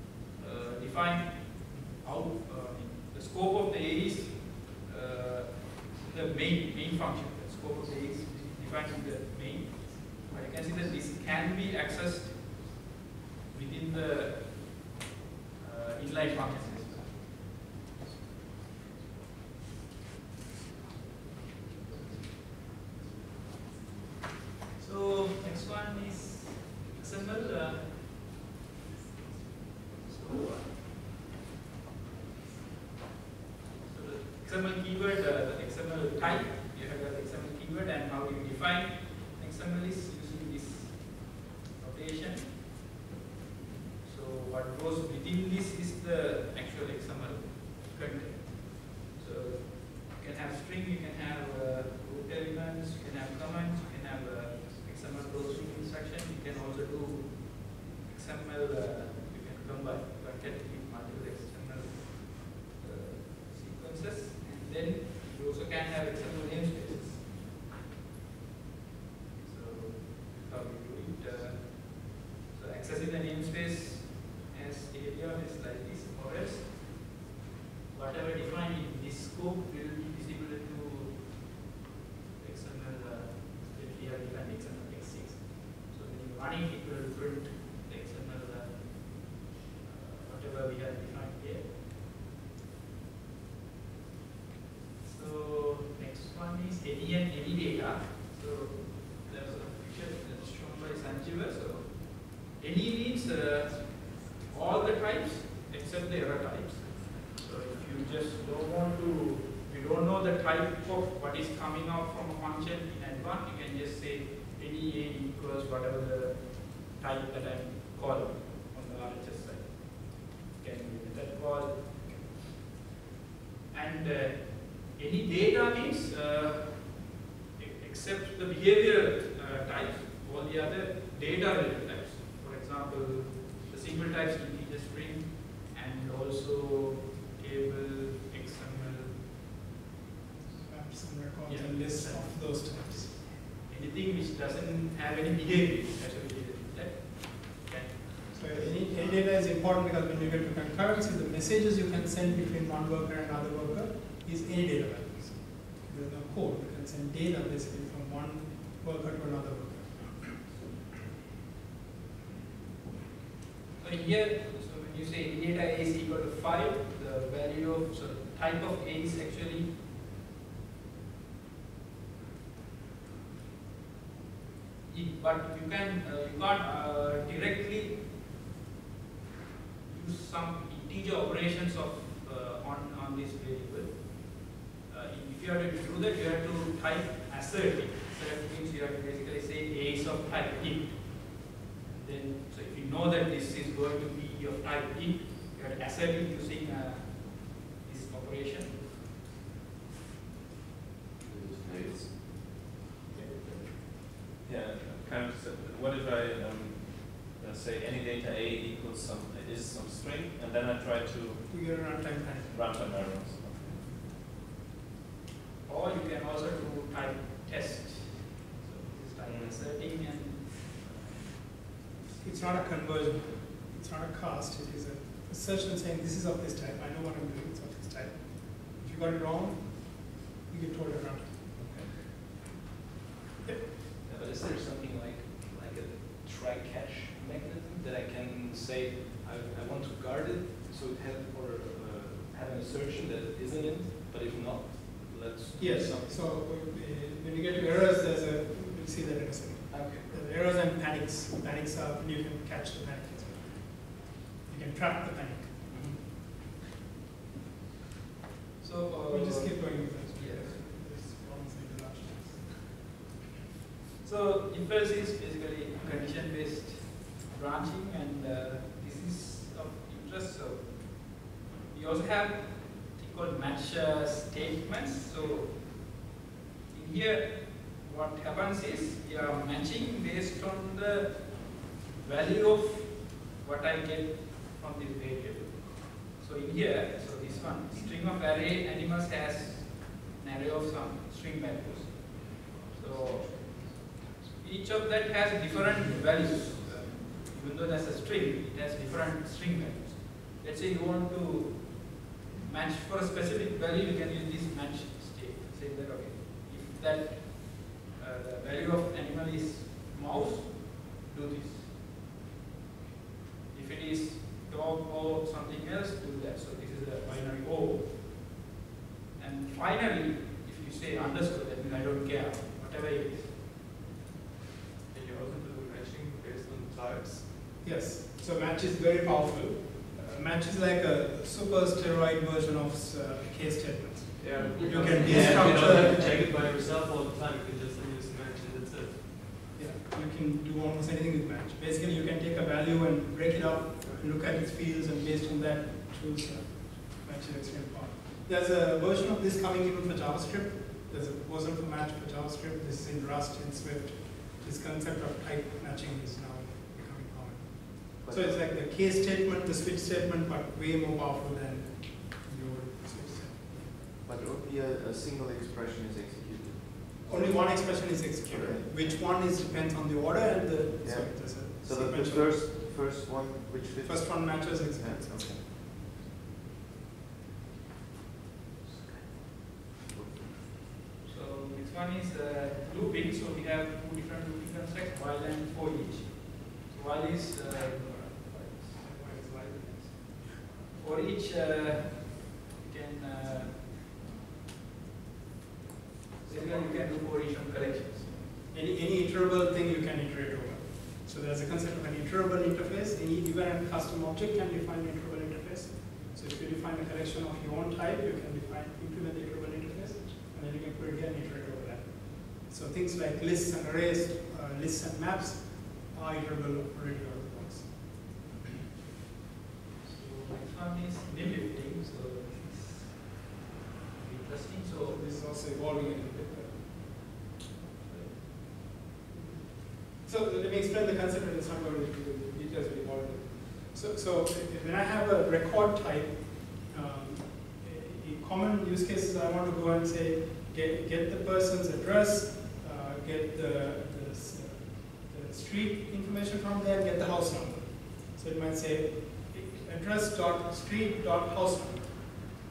uh, defined out. Uh, the scope of the A is uh, the main main function. The scope of the A is defined in the main. But you can see that this can be accessed within the uh, inline functions as well. So next one is XML. Uh, so, uh, XML keyword, uh, the XML type, you have the XML keyword and how you define XML is using this notation. So what goes within this is the actual XML content. So you can have string, you can have uh, root elements, you can have comments, you can have uh, closing instruction, you can also do XML, uh, you can combine content with multiple XML uh, sequences, and then you also can have XML namespaces. So how we do it? Uh, so accessing the namespace as area is like this, or else whatever defined in this scope will be visible to XML, uh, if we have defined XML x6. So when you're running, it will print the XML, uh, whatever we have defined here. So next one is any and any data. So there's a picture that's shown by Sanjiva. So any means uh, all the types except the error types. So if you just don't want to, you don't know the type of what is coming out from a function in advance, you can just say any a equals whatever the type that I'm calling on the RHS side. Can be that call. And uh, any data means uh, except the behavioral uh, types, all the other data related types. For example, the single types integer string and also table, XML, Perhaps some records Yeah. and lists of those types. Anything which doesn't have any behavior is actually that. Okay. So any, any data is important because when you get to concurrency, the messages you can send between one worker and another worker is any data values. There's no code, you can send data basically from one worker to another worker. So here, so when you say data A is equal to 5, the value of, so type of A is actually it, but you can, uh, you can't uh, directly use some integer operations of, uh, on, on this variable. If you have to do that, you have to type assert it. Assert means you have to basically say A is of type int. Then, so if you know that this is going to be of type int, you have to assert it using this operation. Yeah, kind of, what if I, um, say any data A equals some, is some string, and then I try to To your runtime time. runtime errors? Or you can also do type test. So this is type asserting and It's not a conversion, it's not a cast, it is a assertion saying this is of this type, I know what I'm doing, it's of this type. If you got it wrong, you get told it wrong. Yeah, but is there something like, like a try catch mechanism that I can say, I, I want to guard it, so it has or, uh, have an assertion that it isn't it, but if not, let's do Yes, something. so uh, when you get to errors, there's a, we'll see that in a second. Okay. There's errors and panics, panics are, when you can catch the panic as well. You can trap the panic. so uh, We'll just keep going with this. Yes. This problem's like the last one. So inference is basically condition-based branching, and uh, this is of interest. So we also have thing called match uh, statements. So in here, what happens is we are matching based on the value of what I get from this variable. So in here, so this one, string of array animals has an array of some string values. So each of that has different values. Even though that's a string, it has different string values. Let's say you want to match for a specific value, you can use this match state. Say that okay, if that uh, the value of animal is mouse, do this. If it is dog or something else, do that. So this is a binary O. And finally, if you say underscore, that means I don't care, whatever it is. Can you also do matching based types? Yes, so match is very powerful. Uh, match is like a super steroid version of uh, case statements. Yeah. You because can you don't have to check it by yourself all the time, you can just use match and that's it. Yeah, you can do almost anything with match. Basically, you can take a value and break it up, and look at its fields, and based on that, choose uh, match is extreme power. There's a version of this coming even for JavaScript. There's a version for match for JavaScript. This is in Rust and Swift. This concept of type matching is now becoming common. So it's like the case statement, the switch statement, but way more powerful than your switch statement. But only a, a single expression is executed. Only one expression is executed. Okay. Which one is depends on the order and the Yeah. sorry, So the, the first, first one, which fits? First one matches Yeah, executes. okay. So this one is uh, looping, so we have two different looping constructs, while and for each. So while is, uh, while is while is- for each, uh, you can, uh, you can do for each of collections. Any, any iterable thing you can iterate over. So there's a concept of an iterable interface. Any given custom object can define an iterable interface. So if you define a collection of your own type, you can define, implement the iterable interface, and then you can put it here and iterate over that. So things like lists and arrays, uh, lists and maps are iterable already out of the box. So next one is nil lifting, so this is interesting, so this is also evolving a little bit. So let me explain the concept in into the details very evolving. So, so when I have a record type, um, a common use cases I want to go and say, get, get the person's address, uh, get the, the, the street information from there, get the house number. So it might say address dot street dot house number.